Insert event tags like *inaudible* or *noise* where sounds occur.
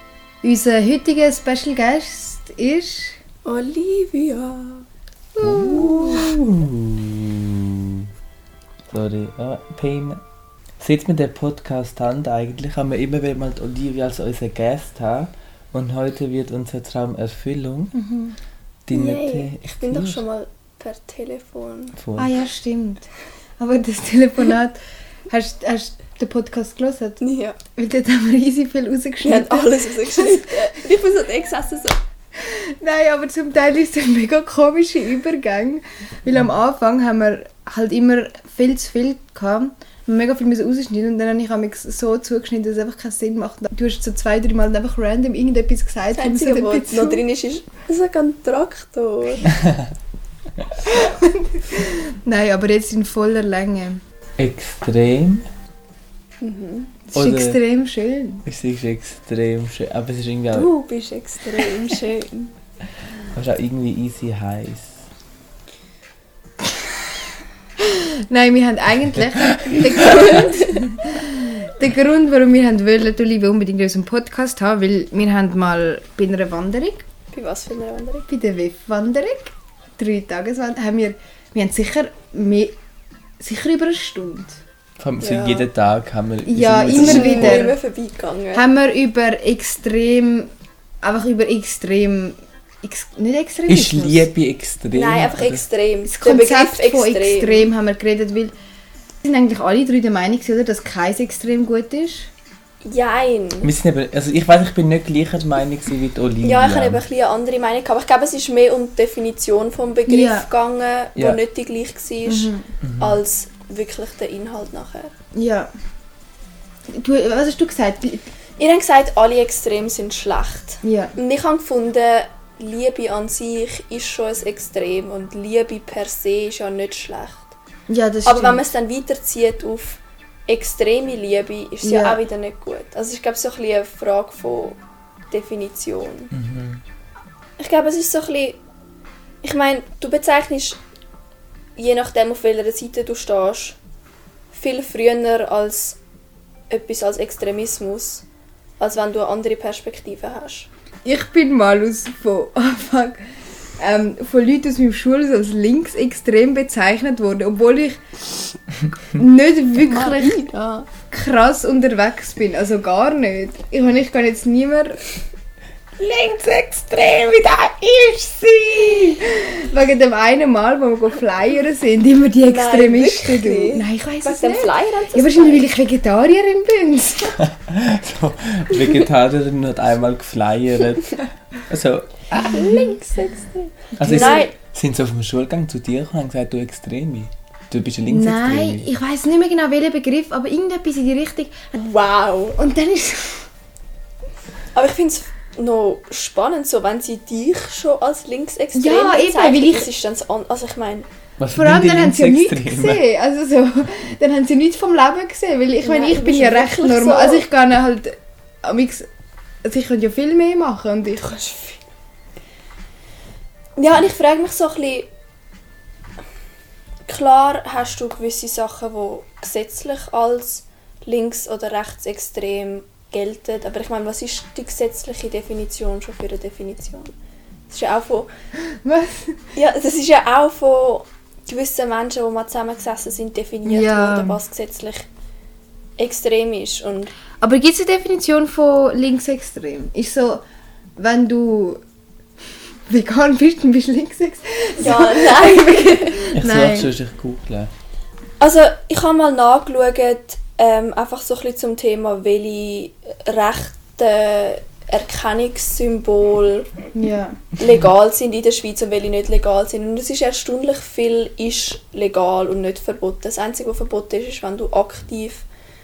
Unser heutiger Special Guest ist. Olivia. Uh. Sorry, ah, Pain. Seit wir den Podcast haben, eigentlich haben wir immer wieder mal die Olivia als unseren Gast haben. Und heute wird unser Traum Erfüllung. Die Yay. nette Ich bin doch schon mal per Telefon. vor. Ah ja, stimmt. Aber das Telefonat. *laughs* hast du den Podcast gelesen? Ja. Weil dort haben wir easy viel Wir haben rausgeschnitten. alles rausgeschnitten. *laughs* ich bin so da gesessen so. Nein, aber zum Teil ist es ein mega komischer Übergang. Weil am Anfang haben wir halt immer viel zu viel gehabt. Wir haben mega viel müssen rausschneiden und dann habe ich so zugeschnitten, dass es einfach keinen Sinn macht. Du hast so zwei, drei Mal einfach random irgendetwas gesagt. Das und Einzige, was noch drin ist, ist so ein Traktor. *laughs* *laughs* Nein, aber jetzt in voller Länge. Extrem. Es ist Oder- extrem schön. Es ist extrem schön. Aber es ist irgendwie auch, Du bist extrem *laughs* schön. es ist auch irgendwie easy heiß. Nein, wir haben eigentlich den Grund, den Grund, warum wir haben wollen, du Liebe unbedingt unseren Podcast haben, weil wir haben mal bei einer Wanderung, Bei was für einer Wanderung? bei der WIF-Wanderung, drei Tageswanderung, haben wir, wir haben sicher mehr, sicher über eine Stunde, für Ja. jeden Tag haben wir... Ja, immer wieder. immer vorbeigegangen. haben wir über extrem, einfach über extrem, ex, nicht extrem. Ist Liebe extrem? Nein, einfach extrem. Das Konzept von extrem haben wir geredet, weil wir sind eigentlich alle drei der Meinung, oder, dass kein extrem gut ist. Jein. Wir sind eben, also ich weiß, ich bin nicht gleicher Meinung wie die Olivia. Ja, ich habe eben ein bisschen eine andere Meinung. gehabt. Aber ich glaube, es ist mehr um die Definition des Begriffs Ja. gegangen, die Ja. nicht die gleich war, als wirklich der Inhalt nachher. Ja. Du, was hast du gesagt? Ihr habt gesagt, alle Extreme sind schlecht. Ja. Und ich habe gefunden, Liebe an sich ist schon ein Extrem und Liebe per se ist ja nicht schlecht. Ja, das Aber wenn man stimmt. es dann weiterzieht auf extreme Liebe, ist ja. Ja. auch wieder nicht gut. Also ich glaube, es ist so ein bisschen eine Frage von Definition. Mhm. Ich glaube, es ist so ein bisschen... Ich meine, du bezeichnest, je nachdem auf welcher Seite du stehst, viel früher als etwas als Extremismus, als wenn du eine andere Perspektive hast. Ich bin mal aus, von Anfang ähm, von Leuten aus meinem Schulhaus als linksextrem bezeichnet worden, obwohl ich nicht *laughs* wirklich krass unterwegs bin. Also gar nicht. Ich meine, ich kann jetzt niemand linksextrem, wie da ist sie! Wegen dem einen Mal, wo wir flyern sind, immer die Extremisten. du. wirklich? Nein, ich weiß es nicht. Flyer Ja, wahrscheinlich, weil ich Vegetarierin bin. *laughs* So, Vegetarierin hat einmal geflyert. Also, Linksextrem. also Nein. sind sie auf dem Schulgang zu dir gekommen und haben gesagt, du Extreme. Du bist eine Linksextreme. Nein, ich weiß nicht mehr genau welchen Begriff, aber irgendetwas in die Richtung. Wow. Und dann ist Aber ich finde es noch spannend, so, wenn sie dich schon als linksextrem Ja, eben, bezeichnen, weil ich- das ist dann an- Also ich meine, Was vor allem dann haben sie ja nichts gesehen. Also so, *laughs* dann haben sie nichts vom Leben gesehen, weil ich meine, ich du bin ja recht normal. so- Also ich kann halt also ich könnte ja viel mehr machen und ich Ja, und ich frage mich so ein bisschen. Klar hast du gewisse Sachen, die gesetzlich als links- oder rechtsextrem gelten, aber ich meine, was ist die gesetzliche Definition schon für eine Definition? Das ist ja auch von, was? ja, das ist ja auch von gewissen Menschen, die mal zusammengesessen sind, definiert Ja. worden, was gesetzlich extrem ist. Und Aber gibt es eine Definition von linksextrem? Ist so, wenn du vegan bist, dann bist du linksextrem. ja, nein. *laughs* Ich Nein. suche schon, ich google. Also ich habe mal nachgeschaut, ähm, einfach so ein bisschen zum Thema, welche rechte Erkennungssymbole Ja. legal sind in der Schweiz und welche nicht legal sind. Und es ist erstaunlich viel ist legal und nicht verboten. Das Einzige, was verboten ist, ist, wenn du aktiv